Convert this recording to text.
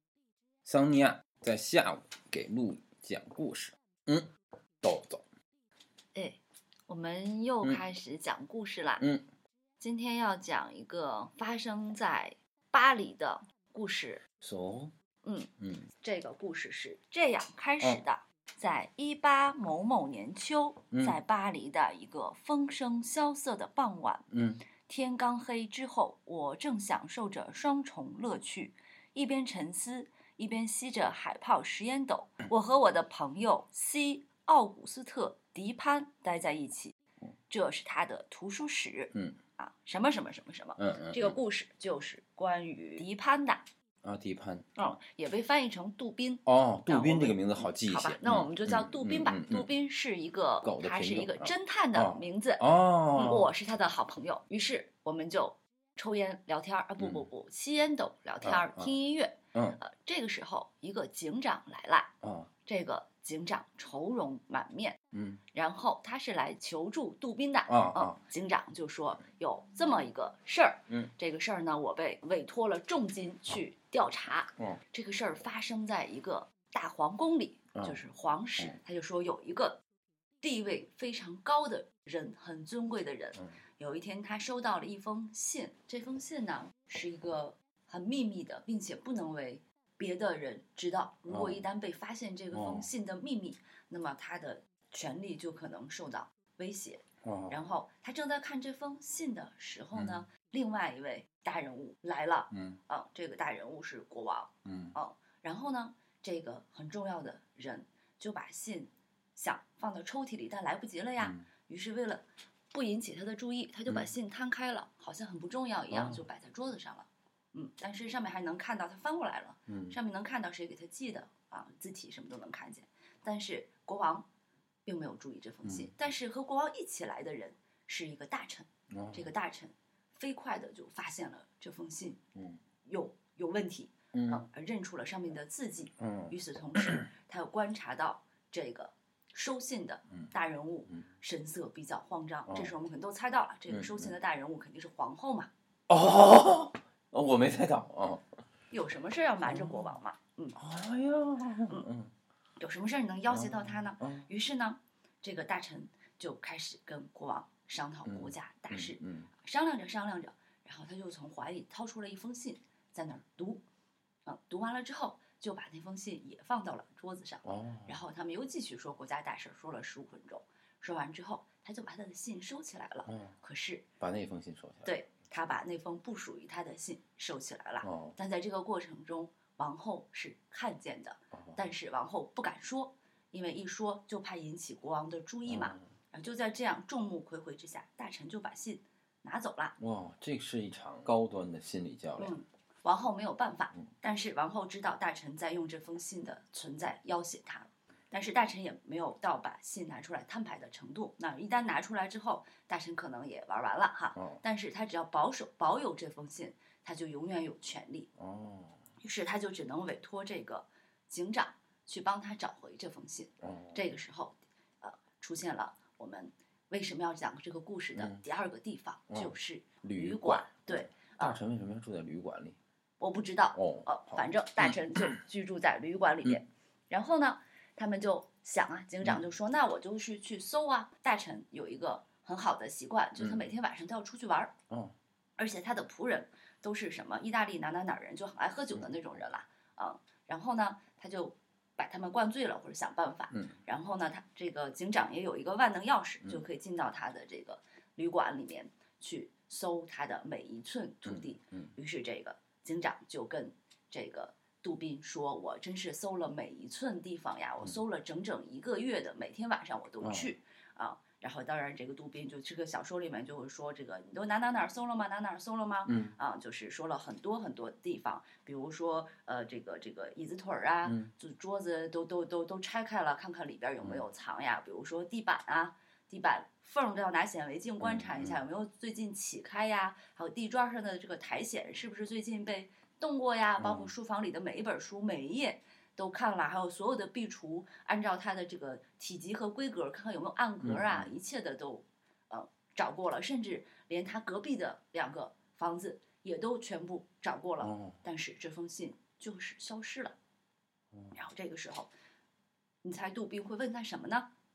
桑尼亚在下午给路易讲故事。嗯，豆豆，哎，我们又嗯开始讲故事啦。嗯，今天要讲一个发生在巴黎的故事。 so，嗯，嗯这个故事是这样开哦始的：在一八某某年秋，嗯在巴黎的一个风声萧瑟的傍晚，嗯天刚黑之后，我正享受着双重乐趣，一边沉思，一边吸着海泡食烟斗。我和我的朋友西奥古斯特·迪潘待在一起，这是他的图书室。嗯啊，什么什么什么什么，嗯嗯，这个故事就是关于迪潘的，阿迪潘，嗯，也被翻译成杜宾。哦，杜那我宾们这个名字好记一些，好吧，那我嗯们就叫嗯杜宾吧嗯。嗯杜宾是一个狗，的他品是一种个啊侦探哦的名字。嗯，哦，我是他的好朋友，于是我们就抽烟聊天儿啊，不不嗯不，吸烟斗聊天啊儿，啊听音乐。嗯呃，这个时候一个警长来了，啊这个警长愁容满面，嗯然后他是来求助杜宾的。啊嗯啊警长就说有这么一个事儿，嗯，这个事儿呢，我被委托了重金去调查。哦这个事儿发生在一个大皇宫里，啊就是皇室。嗯他就说有一个地位非常高的人，很尊贵的人，嗯有一天他收到了一封信，这封信呢是一个很秘密的，并且不能为别的人知道。如果哦一旦被发现这个哦封信的秘密，那么他的权利就可能受到威胁。哦，然后他正在看这封信的时候呢，另外一位大人物来了。嗯啊，这个大人物是国王。嗯然后呢，这个很重要的人就把信想放到抽屉里，但来不及了呀。嗯于是为了不引起他的注意，他就把嗯信摊开了，好像很不重要一样，哦就摆在桌子上了。嗯，但是上面还能看到他翻过来了，嗯上面能看到谁给他寄的啊，字体什么都能看见。但是国王并没有注意这封信，嗯但是和国王一起来的人是一个大臣，哦这个大臣飞快的就发现了这封信嗯有有问题，嗯啊，而认出了上面的字迹。嗯与此同 时，他又观察到这个收信的嗯大人物嗯神色比较慌张哦。这时候我们可能都猜到了，这嗯个收信的大人物肯定是皇后嘛，哦，我没猜到啊，有什么事儿要瞒着国王嘛？嗯，哎呀，嗯有什么事儿你能要挟到他呢？嗯于是呢，这个大臣就开始跟国王商讨国家大事，嗯商量着商量着，然后他就从怀里掏出了一封信，在那儿读，啊，读完了之后就把那封信也放到了桌子上。哦，然后他们又继续说国家大事，说了十五分钟。说完之后，他就把他的信收起来了。嗯，可是，把那封信收下来，对他把那封不属于他的信收起来了。哦，但在这个过程中，王后是看见的，哦但是王后不敢说，因为一说就怕引起国王的注意哦嘛。然后就在这样众目睽睽之下，大臣就把信拿走了。哇，哦这是一场高端的心理较量。嗯，王后没有办法嗯，但是王后知道大臣在用这封信的存在要挟她，但是大臣也没有到把信拿出来摊牌的程度。那一旦拿出来之后，大臣可能也玩完了哈。哦但是他只要保守保有这封信，他就永远有权利。哦于是他就只能委托这个警长去帮他找回这封信。哦，这个时候，呃，出现了我们为什么要讲这个故事的嗯第二个地方，哦就是旅馆。对，大臣为什么要住在旅馆里？我不知道，哦，呃，好嗯反正大臣就居住在旅馆里面。然后呢，他们就想啊，警嗯长就说：“那我就是去搜啊。”大臣有一个很好的习惯，就他嗯每天晚上都要出去玩儿，哦而且他的仆人都是什么意大利哪哪哪儿人，就很爱喝嗯酒的那种人啦、啊。然后呢，他就把他们灌醉了，或者想办法。嗯然后呢，他这个警长也有一个万能钥匙，嗯就可以进到他的这个旅馆里面去搜他的每一寸土地。嗯于是这个警长就跟这个杜宾说：“我真是搜了每一寸地方呀，我嗯哦搜了整整一个月的，每天晚上我都去、啊。”然后当然这个杜宾就这个小说里面就会说：“这个你都哪哪哪儿搜了吗？哪哪儿搜了吗？”嗯啊，就是说了很多很多地方，比如说呃，这个这个椅子腿儿啊，嗯就桌子都都都都拆开了，看看里边儿有没有藏呀，比如说地板啊，地板缝儿都要拿显微镜观察一嗯下有没有最近起开呀，还有地砖上的这个苔藓是不是最近被动过呀，包括嗯书房里的每一本书每一页。都看了，还有所有的壁橱，按照它的这个体积和规格，看看有没有暗格啊，嗯一切的都，呃，找过了，甚至连他隔壁的两个房子也都全部找过了，哦，但是这封信就是消失了哦。然后这个时候，你猜杜宾会问他什么呢？